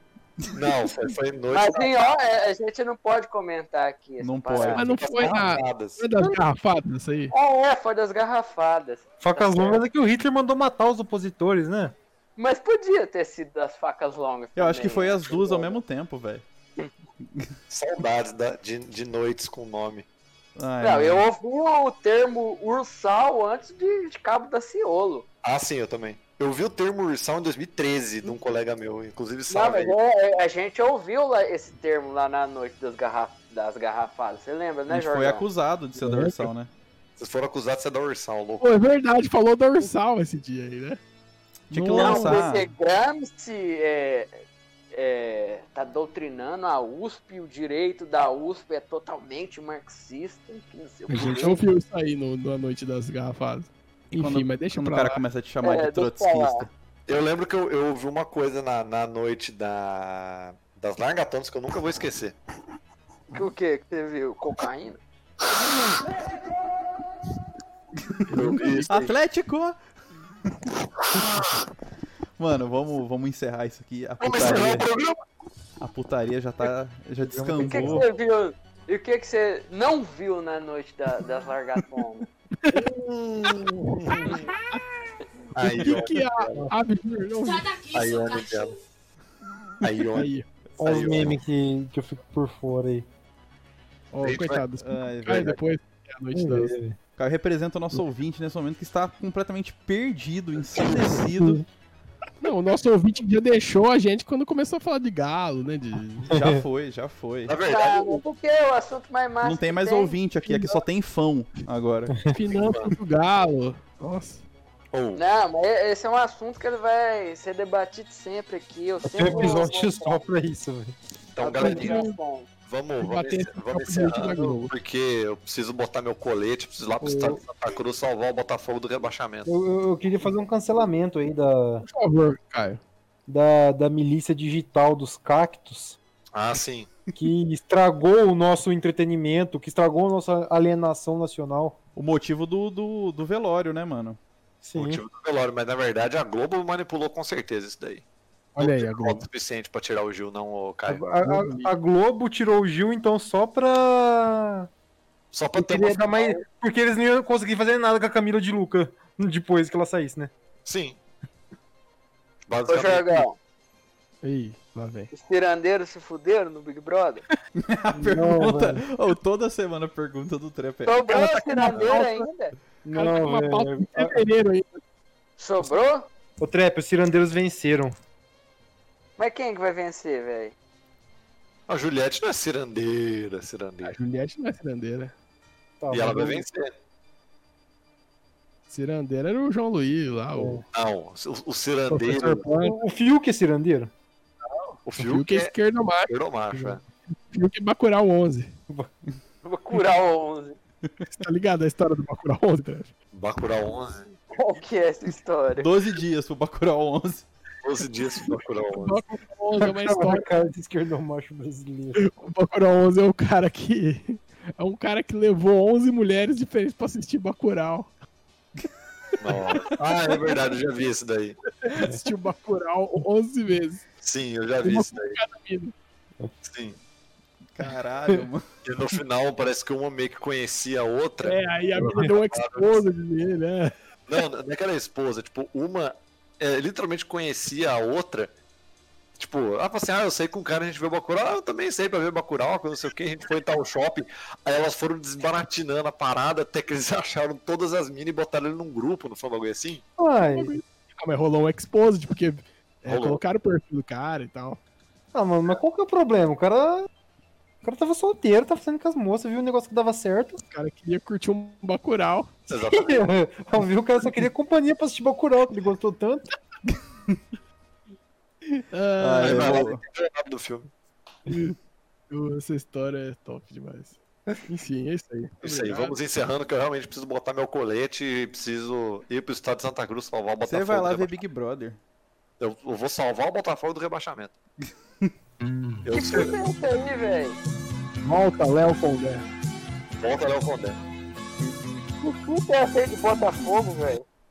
Não, foi, foi noite Mas assim, ó, é, a gente não pode comentar aqui. essa Não parada. pode. Mas não foi a. Nadas. Foi das garrafadas isso aí? Ah, é, foi das garrafadas. Facas longas é que o Hitler mandou matar os opositores, né? Mas podia ter sido das facas longas. Eu acho que também, foi né? as duas ao mesmo tempo, velho. Saudades da- de, de noites com nome. Ai, Não, mano. eu ouvi o termo ursal antes de, de Cabo da Ciolo. Ah, sim, eu também. Eu vi o termo ursal em 2013 de um colega meu, inclusive Não, salve. mas aí. é, é, a gente ouviu lá esse termo lá na noite das, garra- das garrafadas. Você lembra, A né, gente foi Jorge? acusado de ser da versão, né? Vocês foram acusados de ser da ursal, louco. Pô, é verdade, falou dorsal esse dia aí, né? Tinha que Nossa. lançar. Porque Gramsci é, é, tá doutrinando a USP, o direito da USP é totalmente marxista. que não sei o A gente quê. ouviu isso aí no, na noite das garrafadas. Enfim, mas deixa quando pra o cara lá. começa a te chamar É, de deixa trotskista. Eu lembro que eu, eu ouvi uma coisa na, na noite da, das largatonas que eu nunca vou esquecer. Que O que que você viu? Cocaína? Eu vi isso aí. Atlético! Mano, vamos, vamos encerrar isso aqui. A Vamos encerrar putaria, o programa? a putaria já tá. Já E o que, que descambou. você viu? E o que, que você não viu na noite da- das largatonas? A O que, é que Ione, a Abjur não viu? a Ione dela. A Ione. Aí, Olha os Aí, ó. memes que, que eu fico por fora aí. ó, Gente, coitados. Ai, Cai velho. depois é a noite das. Cara, representa o nosso ouvinte nesse momento que está completamente perdido, ensandecido. Não, o nosso ouvinte já deixou a gente quando começou a falar de galo, né? De... Já foi, já foi. Na verdade, Cara, porque é o assunto mais massa. Não tem que mais ouvinte aqui, aqui só tem fã agora. Finanças do galo. Nossa. ou Não, mas esse é um assunto que ele vai ser debatido sempre aqui. Eu Tem sempre um episódio só pra isso, velho. Tá então, galerinha, vamos, vamos, Bater encer- vamos esse papo da encerrando, Globo. porque eu preciso botar meu colete, eu preciso ir lá pro estado de Santa Cruz salvar o Botafogo do rebaixamento. Eu, eu- eu queria fazer um cancelamento aí da, Por favor, Caio. da, da milícia digital dos cactos, Ah, sim. que estragou o nosso entretenimento, que estragou a nossa alienação nacional. O motivo do, do, do velório, né, mano? Sim. Motivo do velório, mas na verdade a Globo manipulou com certeza isso daí. Olha aí, Não é agora. suficiente pra tirar o Gil, não, ô, A, Caio. a- a Globo tirou o Gil, então, só pra. Só pra Porque, ter Então, ele uma... ia dar mais- Porque eles não iam conseguir fazer nada com a Camila de Luca depois que ela saísse, né? Sim. Tá Ô, Basicamente. Jorgão, Ih, lá vem. os pirandeiros se fuderam no Big Brother? A pergunta. Ou toda semana a pergunta do Trep é. Sobrou os pirandeiros ainda? O cara tá com uma pauta velho. em fevereiro aí. Sobrou? Ô, Trep, os cirandeiros venceram. Mas quem é que vai vencer, velho? A Juliette não é cirandeira, A cirandeira. Juliette não é cirandeira. Tá, E ela vai mas- vencer. Cirandeira era o João Luiz lá, É. o Não, o, o professor cirandeiro, Plano. O, o Fiuk é cirandeiro? o O Fiuk Fiuk é é esquerdo macho. esquerdo macho, é. O Fiuk é Bacurau 11. Eu Vou curar o 11. Você tá ligado a história do Bacurau 11, cara? Bacurau 11. Qual que é essa história? 12 dias pro Bacurau 11. 12 dias pro Bacurau 11. Bacurau 11 é uma Cara, história. cara de esquerdo macho brasileiro. O Bacurau 11 é o cara que... É um cara que levou 11 mulheres diferentes pra assistir Bacurau. Não. Ah, é verdade, eu já vi isso daí. Assistiu Bacurau 11 vezes. Sim, eu já vi Uma isso daí. mina. Sim. Caralho, mano. E no final parece que uma meio que conhecia a outra. É, aí a mina deu um exposed nele, né? é Não, não é que era esposa, tipo, uma é, literalmente conhecia a outra Tipo, ela fala assim, ah, eu sei que um cara a gente viu Bacurau, ah, eu também sei pra ver Bacurau, que não sei o que, a gente foi em tal shopping, aí elas foram desbaratinando a parada até que eles acharam todas as minas e botaram ele num grupo, não foi um bagulho assim? Ai, Ah, mas rolou um exposed, porque é, Rolou. colocaram o perfil do cara e tal. ah, mano, mas qual que é o problema? O cara. O cara tava solteiro, tava saindo com as moças, viu um negócio que dava certo. O cara queria curtir um Bacurau. Exatamente. Ao viu, o cara só queria companhia pra assistir Bacurau, que ele gostou tanto. Ah, Ah, Aí vai lá, eu- tem que ver o nome do filme. eu- Essa história é top demais. Enfim, é isso aí. É Isso aí, vamos encerrando que eu realmente preciso botar meu colete e preciso ir pro estado de Santa Cruz salvar o Botafogo. Você vai lá do ver Big Brother. reba- Eu eu vou salvar o Botafogo do rebaixamento. eu Que sou filme é esse aí, velho? Volta, Léo Condé. volta Léo Condé. O que é essa aí de Botafogo, velho?